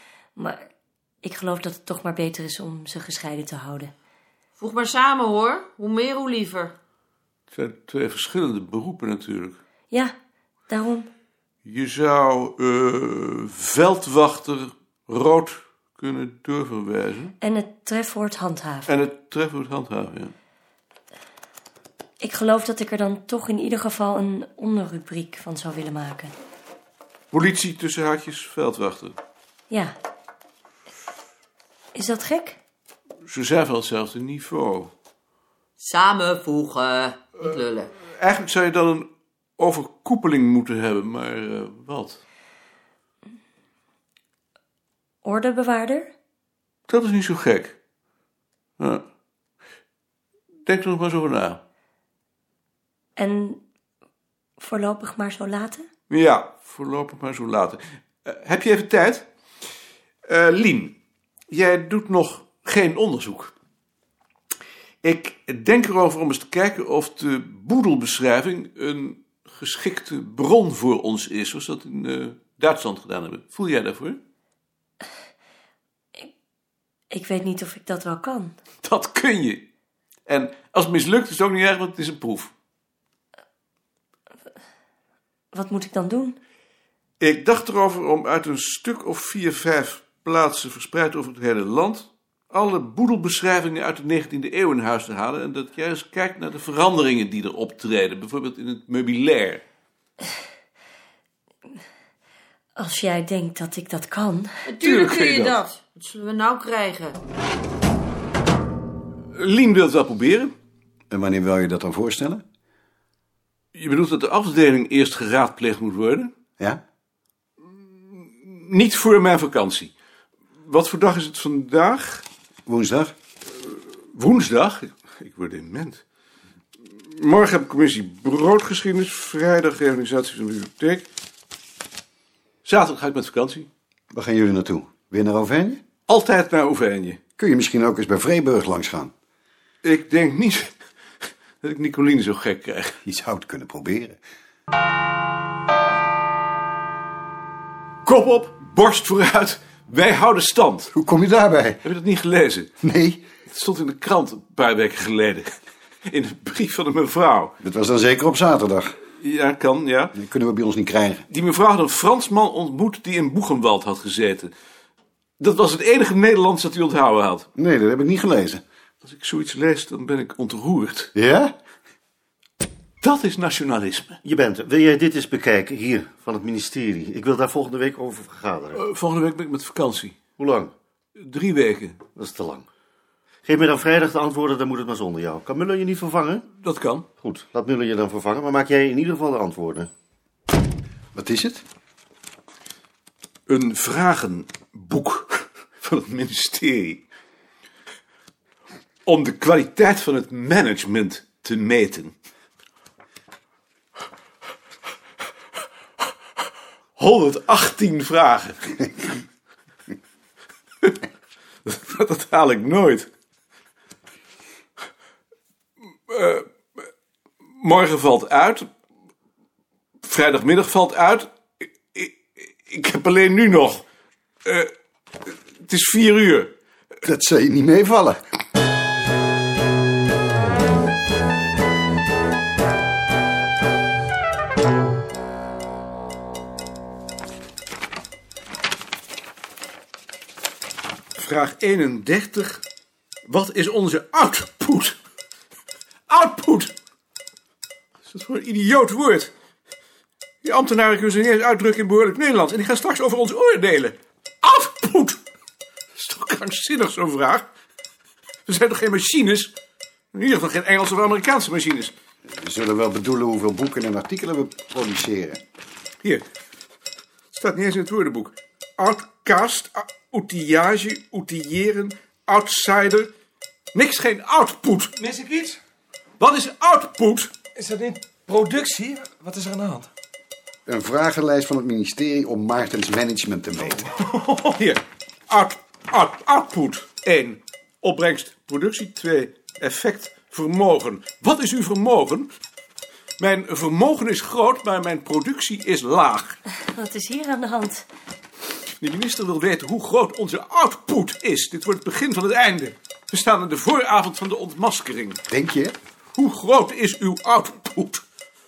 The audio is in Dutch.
Maar ik geloof dat het toch maar beter is om ze gescheiden te houden. Voeg maar samen hoor. Hoe meer, hoe liever. Het zijn twee verschillende beroepen natuurlijk. Ja, daarom. Je zou eh, veldwachter rood kunnen doorverwijzen. En het trefwoord handhaven. En het trefwoord handhaven, ja. Ik geloof dat ik er dan toch in ieder geval een onderrubriek van zou willen maken. Politie tussen haakjes, veldwachter. Ja. Is dat gek? Ze zijn van hetzelfde niveau. Samenvoegen. Niet lullen. Eigenlijk zou je dan een overkoepeling moeten hebben, maar eh, wat? Ordebewaarder? Dat is niet zo gek. Ja. Denk er nog maar eens over na. En voorlopig maar zo laten? Ja, voorlopig maar zo laten. Eh, heb je even tijd? Eh, Lien, jij doet nog geen onderzoek. Ik denk erover om eens te kijken of de boedelbeschrijving een geschikte bron voor ons is, zoals we dat in eh, Duitsland gedaan hebben. Voel jij daarvoor? Ik weet niet of ik dat wel kan. Dat kun je. En Als het mislukt is het ook niet erg, want het is een proef. Wat moet ik dan doen? Ik dacht erover om uit een stuk of vier, vijf plaatsen verspreid over het hele land... alle boedelbeschrijvingen uit de 19e eeuw in huis te halen... en dat jij eens kijkt naar de veranderingen die er optreden. Bijvoorbeeld in het meubilair. Als jij denkt dat ik dat kan. Natuurlijk kun kun je je dat. dat. Wat zullen we nou krijgen? Lien wil het wel proberen. En wanneer wil je dat dan voorstellen? Je bedoelt dat de afdeling eerst geraadpleegd moet worden? Ja? Niet voor mijn vakantie. Wat voor dag is het vandaag? Woensdag? Woensdag? Ik word dement. Morgen heb ik commissie broodgeschiedenis. Vrijdag organisatie van de bibliotheek. Zaterdag ga ik met vakantie. Waar gaan jullie naartoe? Weer naar Auvergne? Altijd naar Oeverje. Kun je misschien ook eens bij Vreeburg langs gaan? Ik denk niet dat ik Nicoline zo gek krijg. Je zou het kunnen proberen. Kop op, borst vooruit. Wij houden stand. Hoe kom je daarbij? Heb je dat niet gelezen? Nee, Het stond in de krant een paar weken geleden. In een brief van een mevrouw. dat was dan zeker op zaterdag. Ja, kan, ja. Dat kunnen we bij ons niet krijgen. Die mevrouw had een Fransman ontmoet die in Boegenwald had gezeten. Dat was het enige Nederlands dat hij onthouden had. Nee, dat heb ik niet gelezen. Als ik zoiets lees, dan ben ik ontroerd. Ja? Dat is nationalisme. Je bent er. Wil jij dit eens bekijken? Hier, van het ministerie. Ik wil daar volgende week over vergaderen. Eh, volgende week ben ik met vakantie. Hoe lang? Drie weken. Dat is te lang. Geef mij dan vrijdag de antwoorden, dan moet het maar zonder jou. Kan Muller je niet vervangen? Dat kan. Goed, laat Muller je dan vervangen, maar maak jij in ieder geval de antwoorden. Wat is het? Een vragenboek van het ministerie. Om de kwaliteit van het management te meten. ...118 vragen. dat, dat haal ik nooit. Eh, morgen valt uit. Vrijdagmiddag valt uit. Ik- ik- ik heb alleen nu nog. Eh, het is vier uur. Dat zou je niet meevallen. Vraag 31. Wat is onze output? Output! Wat is dat voor een idioot woord? Die ambtenaren kunnen ze niet eens uitdrukken in behoorlijk Nederlands. En die gaan straks over ons oordelen. Output! Dat is toch krankzinnig zo'n vraag? We zijn toch geen machines? In ieder geval geen Engelse of Amerikaanse machines. We zullen wel bedoelen hoeveel boeken en artikelen we produceren. Hier. Staat niet eens in het woordenboek. Outcast, ou- outillage, outilleren, outsider. Niks, geen output. Mis ik iets? Wat is output? Is dat niet productie? Wat is er aan de hand? Een vragenlijst van het ministerie om Maartens management te meten. Hier. Out, out, output. 1. Opbrengst, productie. 2. Effect, vermogen. Wat is uw vermogen? Mijn vermogen is groot, maar mijn productie is laag. Wat is hier aan de hand? De minister wil weten hoe groot onze output is. Dit wordt het begin van het einde. We staan aan de vooravond van de ontmaskering. Denk je? Hoe groot is uw output?